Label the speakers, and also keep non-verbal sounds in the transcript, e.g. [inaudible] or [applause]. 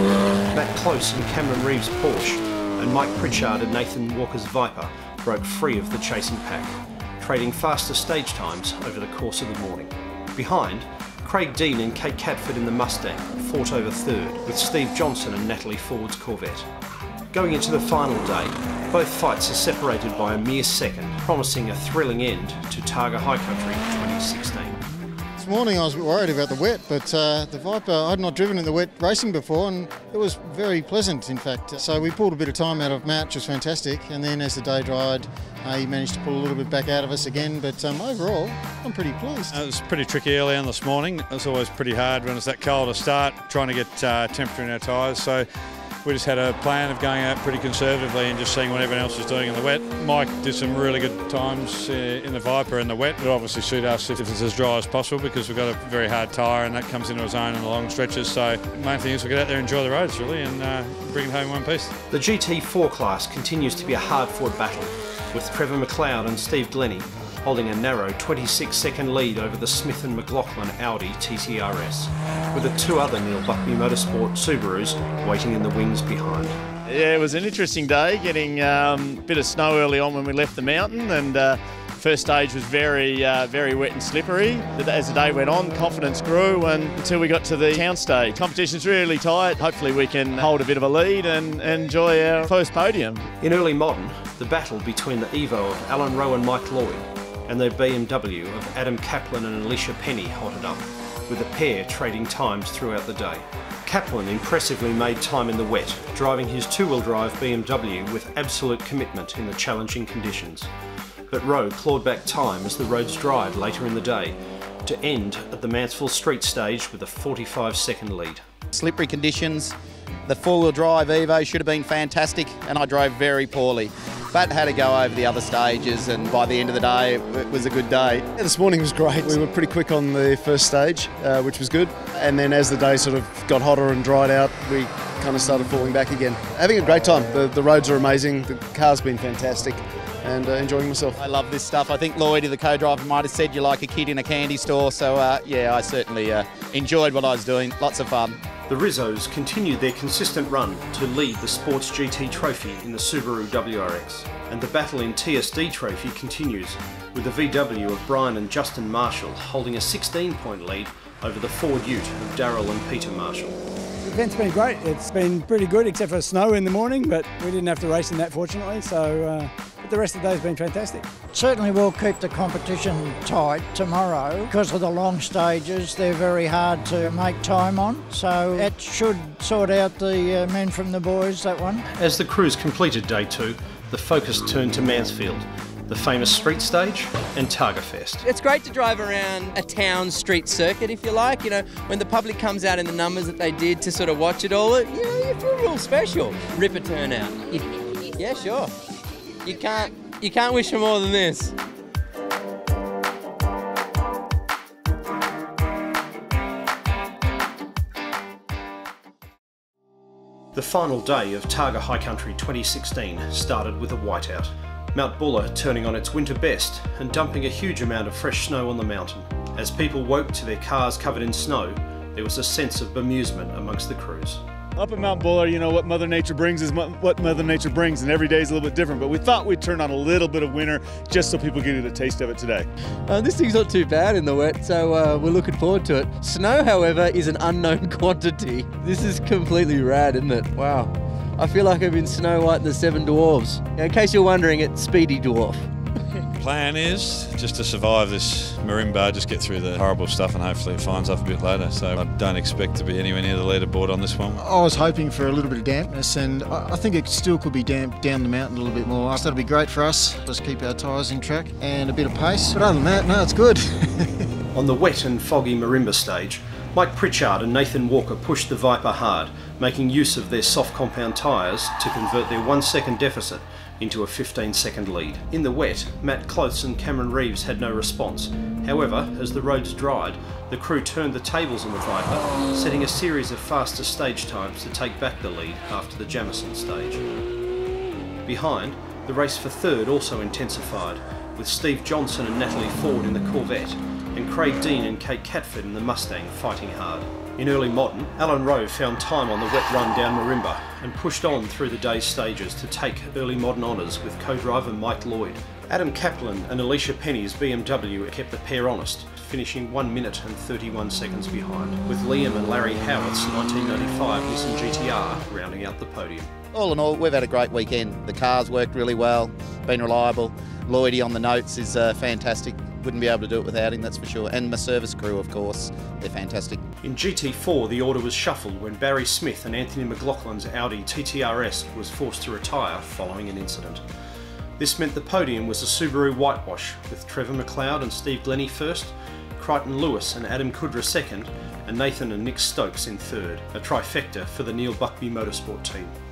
Speaker 1: Matt Close and Cameron Reeves' Porsche and Mike Pritchard and Nathan Walker's Viper broke free of the chasing pack, trading faster stage times over the course of the morning. Behind, Craig Dean and Kate Catford in the Mustang fought over third, with Steve Johnson and Natalie Ford's Corvette. Going into the final day, both fights are separated by a mere second, promising a thrilling end to Targa High Country 2016.
Speaker 2: This morning I was a bit worried about the wet, but uh, the Viper, I'd not driven in the wet racing before and it was very pleasant in fact. So we pulled a bit of time out of Matt, which was fantastic, and then as the day dried, uh, he managed to pull a little bit back out of us again, but um, overall, I'm pretty pleased.
Speaker 3: It was pretty tricky early on this morning. It's always pretty hard when it's that cold to start, trying to get uh, temperature in our tyres. So we just had a plan of going out pretty conservatively and just seeing what everyone else was doing in the wet. Mike did some really good times uh, in the Viper in the wet. It obviously suit us if it's as dry as possible because we've got a very hard tyre and that comes into its own in the long stretches. So main thing is we get out there and enjoy the roads really and uh, bring it home in one piece.
Speaker 1: The GT4 class continues to be a hard-fought battle, with Trevor McLeod and Steve Glenney holding a narrow 26 second lead over the Smith & McLaughlin Audi TTRS, with the two other Neil Buckby Motorsport Subarus waiting in the wings behind.
Speaker 4: Yeah, it was an interesting day, getting um, a bit of snow early on when we left the mountain and uh, First stage was very, uh, very wet and slippery. As the day went on, confidence grew and until we got to the town stage. Competition's really tight. Hopefully we can hold a bit of a lead and enjoy our first podium.
Speaker 1: In early modern, the battle between the Evo of Alan Rowe and Mike Lloyd and the BMW of Adam Kaplan and Alicia Penny hotted up, with the pair trading times throughout the day. Kaplan impressively made time in the wet, driving his two-wheel drive BMW with absolute commitment in the challenging conditions. But Rowe clawed back time as the roads dried later in the day, to end at the Mansfield Street stage with a 45 second lead.
Speaker 5: Slippery conditions, the four-wheel drive Evo should have been fantastic and I drove very poorly but had to go over the other stages and by the end of the day it was a good day.
Speaker 6: Yeah, this morning was great. We were pretty quick on the first stage, uh, which was good. And then as the day sort of got hotter and dried out, we kind of started falling back again. Having a great time. The, the roads are amazing. The car's been fantastic and uh, enjoying myself.
Speaker 5: I love this stuff. I think Lloyd, the co-driver, might have said you're like a kid in a candy store. So uh, yeah, I certainly uh, enjoyed what I was doing. Lots of fun.
Speaker 1: The Rizzos continued their consistent run to lead the Sports GT Trophy in the Subaru WRX, and the battle in TSD Trophy continues, with the VW of Brian and Justin Marshall holding a 16 point lead over the Ford Ute of Daryl and Peter Marshall.
Speaker 7: The event's been great. It's been pretty good, except for snow in the morning, but we didn't have to race in that, fortunately. So uh, the rest of the day has been fantastic.
Speaker 8: Certainly we'll keep the competition tight tomorrow because of the long stages. They're very hard to make time on, so it should sort out the uh, men from the boys, that one.
Speaker 1: As the crews completed day two, the focus turned to Mansfield, the famous street stage, and Targa Fest.
Speaker 9: It's great to drive around a town street circuit, if you like. You know, when the public comes out in the numbers that they did to sort of watch it all, you know, you feel real special. Ripper turnout. [laughs] Yeah, sure. You can't you can't wish for more than this.
Speaker 1: The final day of Targa High Country 2016 started with a whiteout. Mount Buller turning on its winter best and dumping a huge amount of fresh snow on the mountain. As people woke to their cars covered in snow, there was a sense of bemusement amongst the crews.
Speaker 10: Up at Mount Buller, you know, what Mother Nature brings is what Mother Nature brings, and every day is a little bit different. But we thought we'd turn on a little bit of winter just so people get a taste of it today.
Speaker 9: Uh, this thing's not too bad in the wet, so uh, we're looking forward to it. Snow, however, is an unknown [laughs] quantity. This is completely rad, isn't it? Wow. I feel like I'm in Snow White and the Seven Dwarfs. In case you're wondering, it's Speedy Dwarf
Speaker 3: plan is just to survive this Mirimbah, just get through the horrible stuff, and hopefully it finds off a bit later. So I don't expect to be anywhere near the leaderboard on this one.
Speaker 2: I was hoping for a little bit of dampness, and I think it still could be damp down the mountain a little bit more. So that'll be great for us. Let's keep our tyres in track and a bit of pace. But other than that, no, it's good. [laughs]
Speaker 1: on the wet and foggy Mirimbah stage, Mike Pritchard and Nathan Walker pushed the Viper hard, making use of their soft compound tyres to convert their one second deficit into a 15 second lead. In the wet, Matt Close and Cameron Reeves had no response. However, as the roads dried, the crew turned the tables on the Viper, setting a series of faster stage times to take back the lead after the Jamieson stage. Behind, the race for third also intensified, with Steve Johnson and Natalie Ford in the Corvette, and Craig Dean and Kate Catford in the Mustang fighting hard. In early modern, Alan Rowe found time on the wet run down Mirimbah and pushed on through the day's stages to take early modern honours with co-driver Mike Lloyd. Adam Kaplan and Alicia Penny's BMW kept the pair honest, finishing 1 minute and 31 seconds behind, with Liam and Larry Howarth's 1995 Nissan GTR rounding out the podium.
Speaker 5: All in all, we've had a great weekend. The cars worked really well, been reliable. Lloydie on the notes is uh, fantastic. Wouldn't be able to do it without him, that's for sure. And my service crew, of course, they're fantastic.
Speaker 1: In GT4, the order was shuffled when Barry Smith and Anthony McLaughlin's Audi TTRS was forced to retire following an incident. This meant the podium was a Subaru whitewash, with Trevor McLeod and Steve Glenney first, Crichton Lewis and Adam Kudra second, and Nathan and Nick Stokes in third, a trifecta for the Neil Buckby Motorsport team.